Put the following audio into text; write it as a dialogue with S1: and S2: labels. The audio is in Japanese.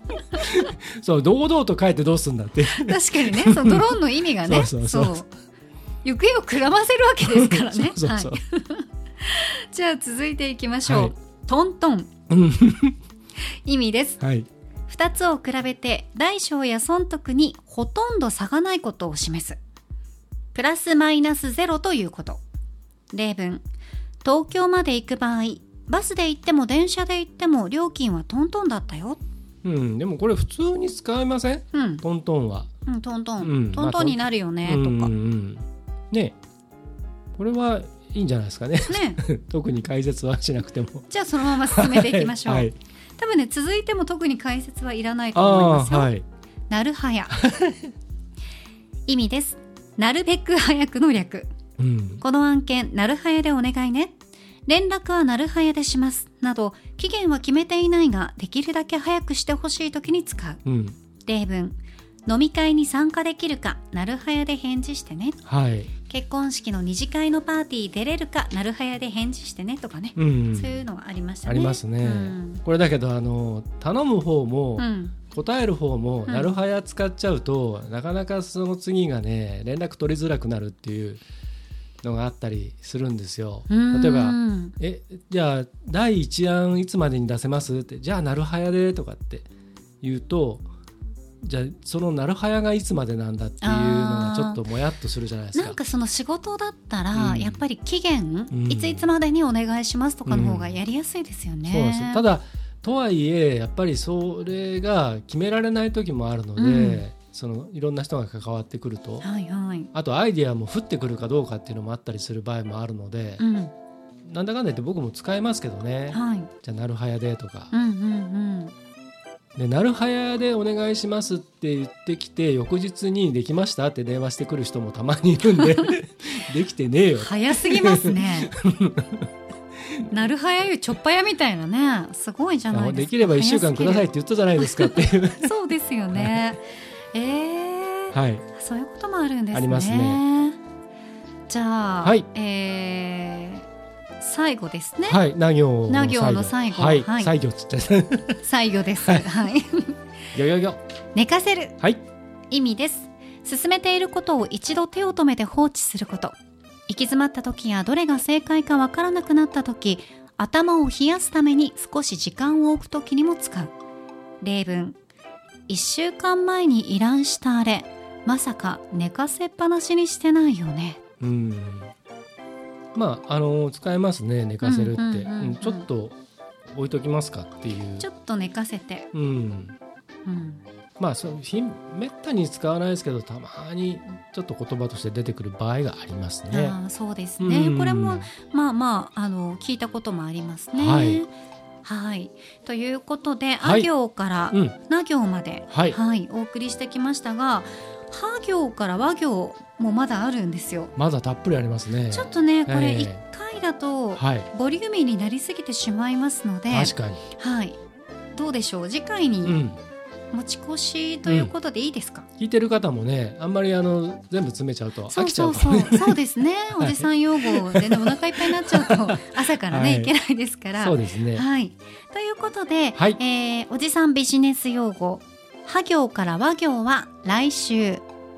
S1: そう堂々と帰ってどうすんだって
S2: 確かにねそのドローンの意味がね
S1: そうそうそう
S2: そう行方をくらませるわけですからね
S1: そうそうそう、
S2: はいじゃあ続いていきましょう、
S1: はい
S2: トントン
S1: うん
S2: 意味です
S1: はい
S2: 2つを比べて大小や損得にほとんど差がないことを示すプラスマイナスゼロということ例文東京まで行く場合バスで行っても電車で行っても料金はトントンだったよ
S1: うん、でもこれ普通に使えません
S2: うん、
S1: トントンは。
S2: うん、トントン、
S1: うん
S2: トントンになるよね
S1: う
S2: と
S1: ん
S2: か、
S1: うんうん、ねこれはいいんじゃないですかね
S2: ね
S1: 特に解説はしなくても。
S2: じゃあそのまま進めていきましょう、
S1: はい、
S2: 多分ね続いても特に解説はいらないと思いま
S1: あ
S2: す
S1: あ
S2: よ、
S1: はい。
S2: なるはや意味ですなるべく早くの略
S1: うん
S2: この案件なるはやでお願いね連絡はなるはやでしますなど期限は決めていないができるだけ早くしてほしい時に使う
S1: うん
S2: 例文飲み会に参加できるかなるはやで返事してね
S1: はい。
S2: 結婚式の二次会のパーティー出れるかなるはやで返事してねとかね、
S1: うんうん
S2: そういうのはありましたね
S1: ありますね、
S2: うん
S1: これだけどあの頼む方も、
S2: うん
S1: 答える方も、
S2: うん
S1: なるはや使っちゃうとなかなかその次がね連絡取りづらくなるっていうのがあったりするんですよ。例えば
S2: うん
S1: えじゃあ第1案いつまでに出せますってじゃあなるはやでとかって言うとじゃあそのなるはやがいつまでなんだっていうのがちょっともやっとするじゃないですか。
S2: なんかその仕事だったら、
S1: うん
S2: やっぱり期限、
S1: うん
S2: いついつまでにお願いしますとかの方がやりやすいですよね。
S1: そうなんですよただとはいえやっぱりそれが決められない時もあるので、
S2: うん
S1: そのいろんな人が関わってくると
S2: はいはい。
S1: あとアイデアも降ってくるかどうかっていうのもあったりする場合もあるので
S2: う、ん、
S1: なんだかんだ言って僕も使えますけどね
S2: はい。
S1: じゃあなるはやでとか
S2: う。んうん
S1: でなるはやでお願いしますって言ってきて翌日にできましたって電話してくる 人もたまにいるんでできてねえ
S2: う
S1: よ
S2: ん。早すぎますね。なるはやゆちょっぱやみたいなねすごいじゃないですか
S1: できれば1週間くださいって言ったじゃないですかっていう
S2: そうですよね。ええー
S1: はい
S2: そういうこともあるんですね。
S1: あります
S2: じゃあ、
S1: はい
S2: えー最後ですね。
S1: はいな行
S2: な行の最後
S1: はい
S2: はい
S1: 最後っつっちゃっ
S2: 最後です。はい。
S1: たよよよ
S2: 寝かせる
S1: はい
S2: 意味です。進めていることを一度手を止めて放置すること。行き詰まった時やどれが正解かわからなくなった時、頭を冷やすために少し時間を置く時にも使う。例文。一週間前に依頼したあれ、まさか寝かせっぱなしにしてないよね。
S1: うんまああの使えますね寝かせるって、
S2: う
S1: うんん
S2: うんうんうん
S1: ちょっと置いときますかっていう
S2: ちょっと寝かせて。
S1: うん
S2: うん。
S1: まあそうひめったに使わないですけどたまにちょっと言葉として出てくる場合がありますね。
S2: ああ、そうですね。
S1: うん
S2: これもまあまあ、あの、聞いたこともありますね。
S1: はい
S2: はいということで、
S1: はい
S2: あ行から
S1: うん
S2: な行まで、
S1: はい
S2: お送りしてきましたが、は行から和行もまだあるんですよ。
S1: まだたっぷりありますね。
S2: ちょっとね、これ
S1: ええ
S2: 一回だと
S1: はい
S2: ボリューミーになりすぎてしまいますので、
S1: 確かに、
S2: はい、どうでしょう。次回
S1: う
S2: に
S1: ん、
S2: 持ち越しということでいいですか。
S1: 聞いてる方もねあんまりあの全部詰めちゃうと
S2: そ
S1: 飽
S2: う
S1: きちゃ
S2: そうう
S1: か
S2: そ
S1: ら
S2: う、
S1: ね。
S2: そうですね。おじさん用語でね、お腹いっぱいになっちゃうと朝からね、
S1: はい
S2: い、けないですから。
S1: そうですね。
S2: はい、ということで、
S1: はい
S2: えーおじさんビジネス用語「は行から和行」は来週